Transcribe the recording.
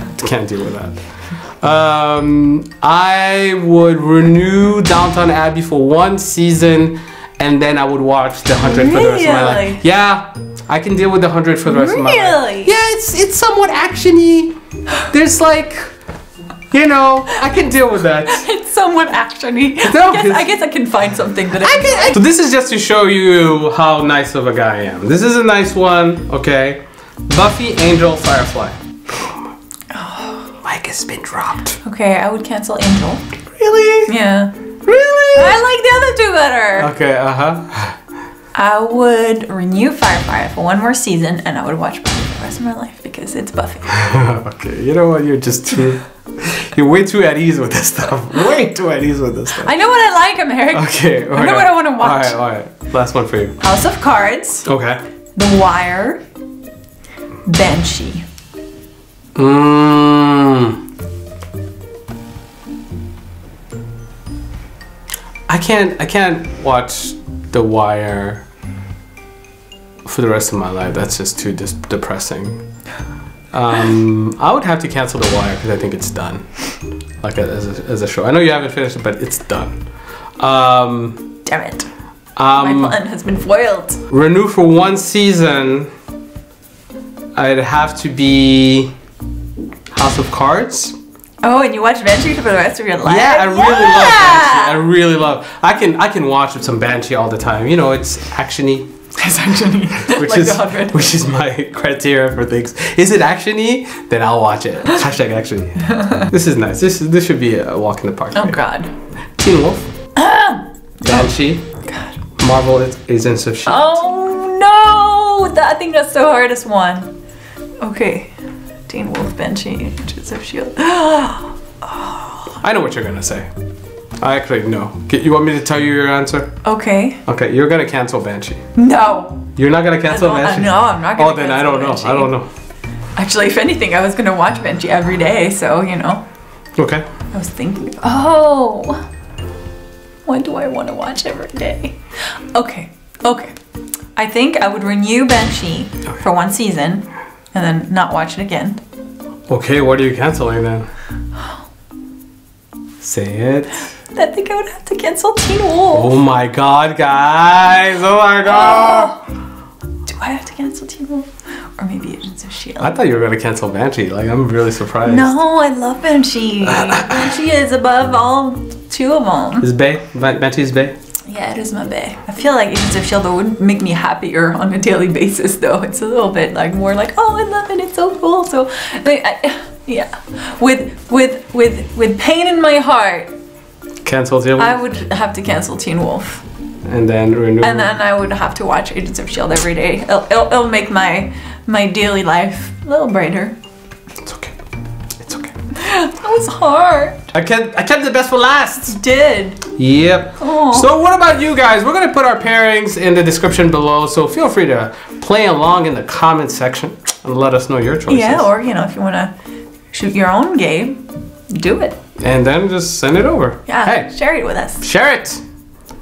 can't deal with that. Um, I would renew Downton Abbey for one season, and then I would watch The Hundred for the rest of my life. Yeah, I can deal with The Hundred for the rest of my life. Really? Yeah, it's it's somewhat actiony. There's like, you know, I can deal with that. It's somewhat actiony. No, I, guess, I guess I can find something that I, I can, I- so this is just to show you how nice of a guy I am. This is a nice one, okay? Buffy, Angel, Firefly. Has been dropped. Okay, I would cancel Angel. Really? Yeah. Really? I like the other two better. Okay, uh huh. I would renew Firefly for one more season and I would watch Buffy for the rest of my life because it's Buffy. okay, you know what? You're just too. You're way too at ease with this stuff. Way too at ease with this stuff. I know what I like, Americ. Okay, I know what I want to watch. Alright, alright. Last one for you. House of Cards, Okay. The Wire, Banshee. Mmm. I can't I can't watch The Wire for the rest of my life. That's just too depressing. Um, I would have to cancel The Wire because I think it's done. Like as a, as a show. I know you haven't finished it, but it's done. Um, Damn it. My um, plan has been foiled. renew for one season. I'd have to be House of Cards. Oh, and you watch Banshee for the rest of your life? Yeah, I really love Banshee. I really love. I can I can watch some Banshee all the time. You know, it's actiony, It's actually which like is the hundred. which is my criteria for things. Is it actiony? Then I'll watch it. Hashtag actiony. this is nice. This this should be a walk in the park. Oh for me. god. Teen Wolf, Banshee, God. Marvel Agents of Shield. Oh no! That, I think that's the hardest one. Okay. Teen Wolf, Banshee, Agents of S.H.I.E.L.D. I know what you're gonna say. I actually know. You want me to tell you your answer? okay. Okay, you're gonna cancel Banshee. No. You're not gonna cancel I don't- Banshee. no, I'm not gonna Oh, then I don't know. Banshee. I don't know. Actually, if anything, I was gonna watch Banshee every day, so you know. Okay. I was thinking, oh, what do I want to watch every day? Okay, okay. I think I would renew Banshee for one season and then not watch it again. Okay, what are you canceling then? Say it. I think I would have to cancel Teen Wolf. Oh my god, guys! Oh my god! Do I have to cancel Teen Wolf? Or maybe Agents of S.H.I.E.L.D.? I thought you were gonna cancel Banshee. Like, I'm really surprised. No, I love Banshee. Banshee is above all two of them. Is Bae? Ban- Banshee's Bae? Yeah, it is my bae. I feel like Agents of S.H.I.E.L.D. would make me happier on a daily basis, though. It's a little bit like more like, oh, I love it. It's so cool. So, like, I, yeah, with with with with pain in my heart, Cancel Teen Wolf? I would have to cancel Teen Wolf. and then renew. And then I would have to watch Agents of Shield every day. It'll, it'll, it'll make my my daily life a little brighter. That was hard. I kept I kept the best for last. Did. Yep. So what about you guys? We're gonna put our pairings in the description below, so feel free to play along in the comment section and let us know your choices. Yeah, or you know, if you want to shoot your own game, do it. and then just send it over. Yeah, Hey, share it with us. share it.